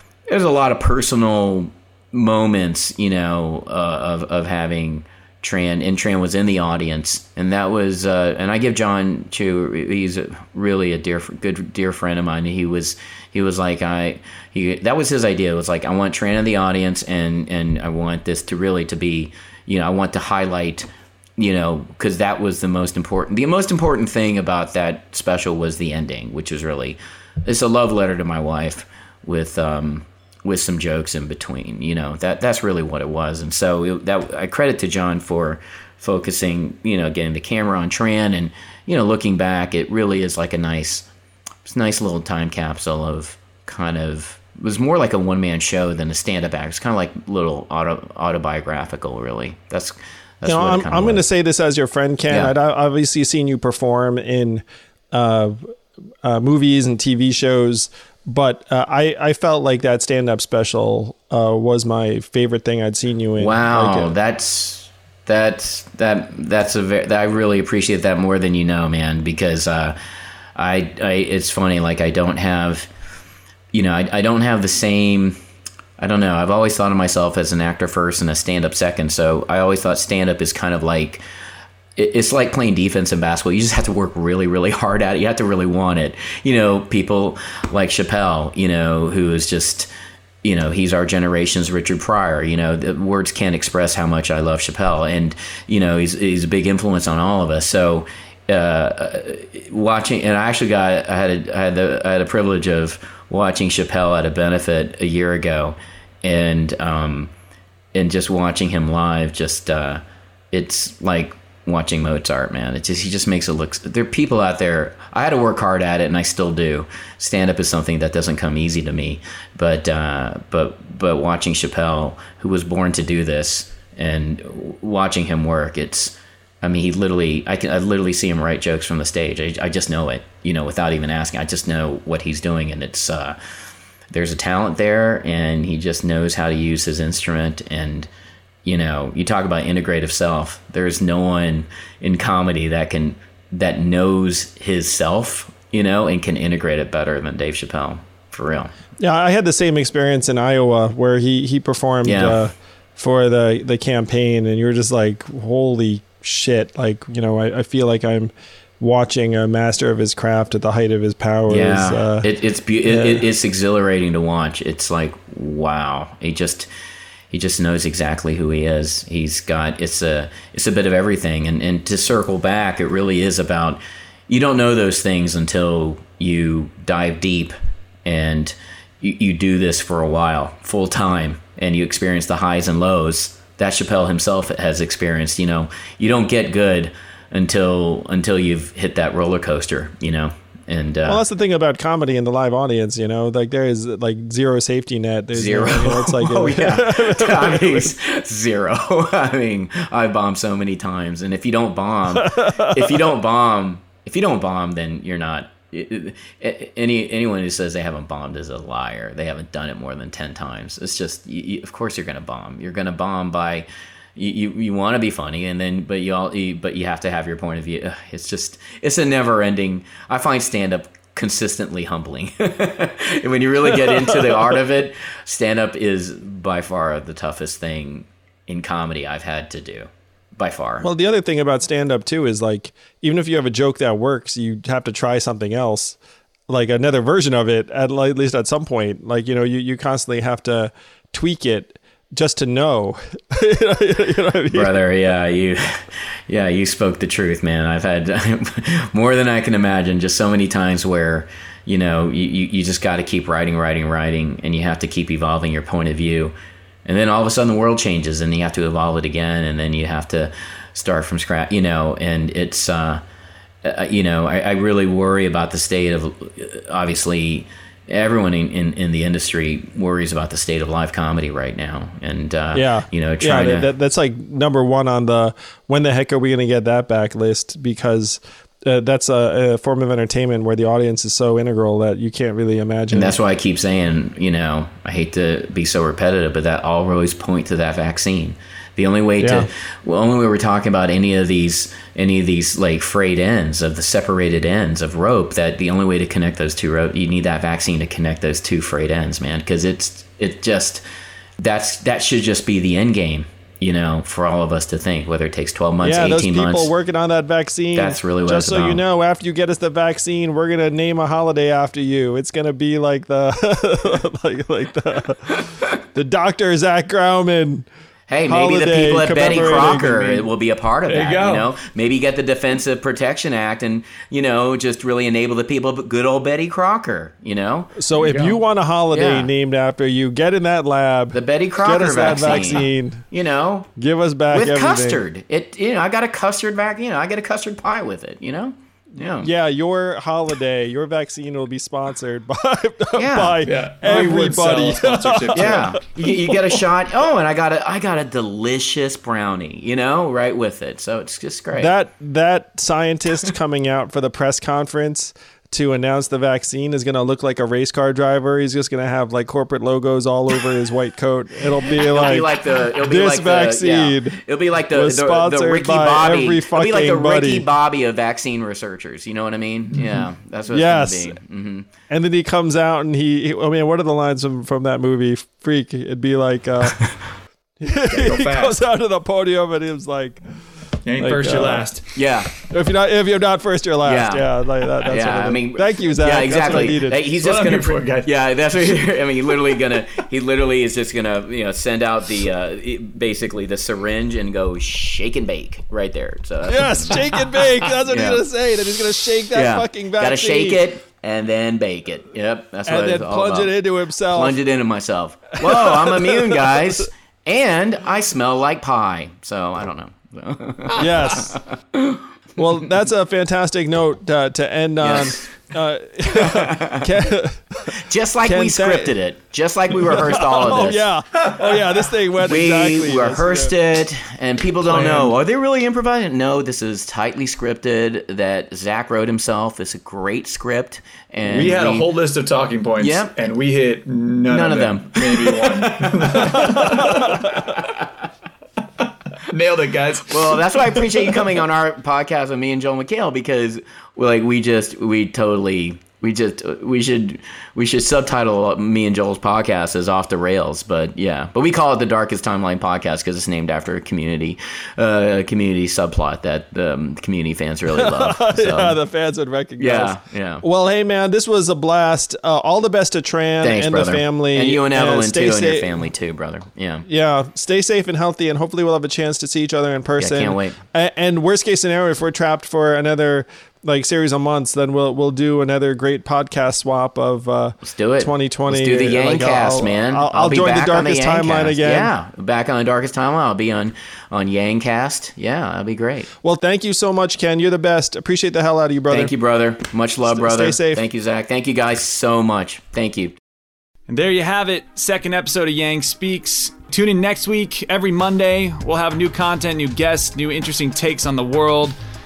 there's a lot of personal moments, you know, uh, of of having Tran and Tran was in the audience, and that was uh, and I give Jon Chu he's a, really a dear good dear friend of mine. He was he was like I he that was his idea. It was like I want Tran in the audience, and and I want this to really to be you know I want to highlight you know because that was the most important the most important thing about that special was the ending, which was really it's a love letter to my wife with um with some jokes in between. You know that that's really what it was, and so it, that I credit to Jon for focusing, you know, getting the camera on Tran, and you know, looking back, it really is like a nice, it's nice little time capsule of kind of it was more like a one man show than a stand up act. It's kind of like little auto, autobiographical, really. That's that's You know, I'm, I'm going to say this as your friend, Ken. Yeah. I'd obviously seen you perform in uh, uh, movies and TV shows, but uh, I, I felt like that stand up special uh, was my favorite thing I'd seen you in. Wow, Like, uh, that's that's that that's a very, I really appreciate that more than you know, man. Because uh, I, I it's funny, like I don't have, you know, I, I don't have the same. I don't know. I've always thought of myself as an actor first and a stand up second. So I always thought stand up is kind of like it's like playing defense in basketball. You just have to work really, really hard at it. You have to really want it. You know, people like Chappelle, you know, who is just, you know, he's our generation's Richard Pryor. You know, the words can't express how much I love Chappelle, and you know, he's he's a big influence on all of us. So. Uh, watching, and I actually got, I had, a, I had the, I had a privilege of watching Chappelle at a benefit a year ago, and um, and just watching him live, just uh, it's like watching Mozart, man. It just he just makes it look. There are people out there. I had to work hard at it, and I still do. Stand up is something that doesn't come easy to me, but uh, but but watching Chappelle, who was born to do this, and watching him work, it's. I mean, he literally, I can, I literally see him write jokes from the stage. I, I just know it, you know, without even asking. I just know what he's doing, and it's. Uh, there's a talent there and he just knows how to use his instrument and you know, you talk about integrative self. There's no one in comedy that can that knows his self, you know, and can integrate it better than Dave Chappelle. For real. Yeah, I had the same experience in Iowa where he he performed Yeah. uh, for the the campaign, and you were just like, "Holy shit!" Like, you know, I, I feel like I'm watching a master of his craft at the height of his powers. Yeah, uh, it, it's be- it, it, it's exhilarating to watch. It's like wow, he just he just knows exactly who he is. He's got it's a it's a bit of everything. And and to circle back, it really is about you don't know those things until you dive deep and you, you do this for a while, full time, and you experience the highs and lows that Chappelle himself has experienced. You know, you don't get good until until you've hit that roller coaster. You know, and uh, well, that's the thing about comedy and the live audience. You know, like there is like zero safety net. There's Zero. You know, it's like oh yeah, I mean, zero. I mean, I bombed so many times, and if you don't bomb, if you don't bomb, if you don't bomb, then you're not. it- it- Any anyone who says they haven't bombed is a liar. They haven't done it more than ten times. It's just, you, you, of course, you're gonna bomb. You're gonna bomb by. You, you, you want to be funny and then but you all you, but you have to have your point of view. It's just it's a never ending i find stand up consistently humbling. And when you really get into the art of it stand up is by far the toughest thing in comedy i've had to do by far. Well, the other thing about stand up too is like even if you have a joke that works, you have to try something else, like another version of it at, at least at some point. Like you know, you you constantly have to tweak it just to know. You know I mean? brother yeah you yeah you spoke the truth man i've had more than i can imagine just so many times where you know you, you, you just got to keep writing writing writing and you have to keep evolving your point of view and then all of a sudden the world changes and you have to evolve it again and then you have to start from scratch you know and it's uh uh, you know, I, I really worry about the state of, obviously, everyone in, in, in the industry worries about the state of live comedy right now. And, uh, Yeah, you know, yeah, trying to. that, that's like number one on the when the heck are we going to get that back list because. Uh, that's a, a form of entertainment where the audience is so integral that you can't really imagine. And that's why I keep saying, you know, I hate to be so repetitive, but that all always point to that vaccine. The only way Yeah. to, well, only way we're talking about any of these, any of these like frayed ends of the separated ends of rope. That the only way to connect those two rope, you need that vaccine to connect those two frayed ends, man. Because it's, it just, that's that should just be the end game, you know, for all of us to think. Whether it takes twelve months, yeah, those eighteen people months, working on that vaccine. That's really what Just so you know, after you get us the vaccine, we're gonna name a holiday after you. It's gonna be like the like like the the Doctor Zach Graumann. Hey, maybe the people at Betty Crocker will be a part of There you that. go. You know, maybe get the Defensive Protection Act and you know just really enable the people. But good old Betty Crocker, you know, So if you want a holiday Yeah. named after you, get in that lab. the Betty Crocker get Crocker us that vaccine. vaccine. You know, Give us back with everything. custard. It you know I got a custard back. You know I get a custard pie with it. You know, yeah. Yeah, your holiday, your vaccine will be sponsored by Yeah. by Yeah, we would sell everybody. a sponsorship. to Yeah, you, you get a shot. Oh, and I got a I got a delicious brownie. You know, right with it. So it's just great. that that scientist coming out for the press conference to announce the vaccine is going to look like a race car driver. He's just going to have like corporate logos all over his white coat. It'll be It'll like, be like the it'll be this like vaccine The, yeah. It'll be like the was the, the Ricky by Bobby. every it'll be like the buddy. Ricky Bobby of vaccine researchers. You know what I mean? Yeah, that's what Yes. it's gonna be. hmm and then he comes out and he, I mean, what are the lines from, from that movie? Freak. It'd be like, uh, he goes out to the podium and he was like, You ain't Like, first, you're uh, last. Yeah, if you're not, if you're not first, you're last. Yeah. Yeah. like that, that's yeah. what it I mean, thank you, Zach. Yeah, That's exactly. what I He's just what gonna. here for, guys. Yeah, that's what. I mean, he literally gonna. He literally is just gonna, you know, send out the uh, basically the syringe and go shake and bake right there. So that's Yes, shake and bake. That's what Yeah. he's gonna say. That he's gonna shake that fucking vaccine. Gotta shake it and then bake it. Yep, that's what and it's then all plunge about. it into himself. plunge it into myself. Whoa, I'm immune, guys, and I smell like pie. So I don't know. So- Yes. Well, that's a fantastic note uh, to end on. Yes. Uh, Ken- Just like Ken, we thank- scripted it, just like we rehearsed all of this. oh this. yeah, oh yeah. This thing went We exactly. as rehearsed script. it, and people don't know. Are they really improvising? No, this is tightly scripted. That Zach wrote himself. It's a great script, and We had a whole list of talking points, Yep. and we hit none, None of of them. Maybe one. Nailed it, guys. Well, that's why I appreciate you coming on our podcast with me and Joel McHale because like we just we totally we just we should we should subtitle me and Joel's podcast as off the rails, but yeah, but we call it the Darkest Timeline podcast because it's named after a community uh, community subplot that the um, community fans really love. So, yeah, the fans would recognize. yeah, yeah. Well, hey man, this was a blast. Uh, all the best to Tran Thanks, and brother. the family, and you and Evelyn too, stay and your family too, brother. Yeah. Yeah, stay safe and healthy, and hopefully we'll have a chance to see each other in person. can't wait. And worst case scenario, if we're trapped for another like series of months, then we'll we'll do another great podcast swap of uh, Let's do it. 2020. Let's do the Like, Yangcast, I'll- man. I'll, I'll be join the back on darkest timeline Yangcast. again. Yeah, back on the darkest timeline. I'll be on on Yangcast. Yeah, that'd be great. Well, thank you so much, Ken. You're the best. Appreciate the hell out of you, brother. Thank you, brother. Much love, Stay- brother. stay safe. Thank you, Zach. Thank you, guys, so much. Thank you. And there you have it. Second episode of Yang Speaks. Tune in next week. Every Monday, we'll have new content, new guests, new interesting takes on the world.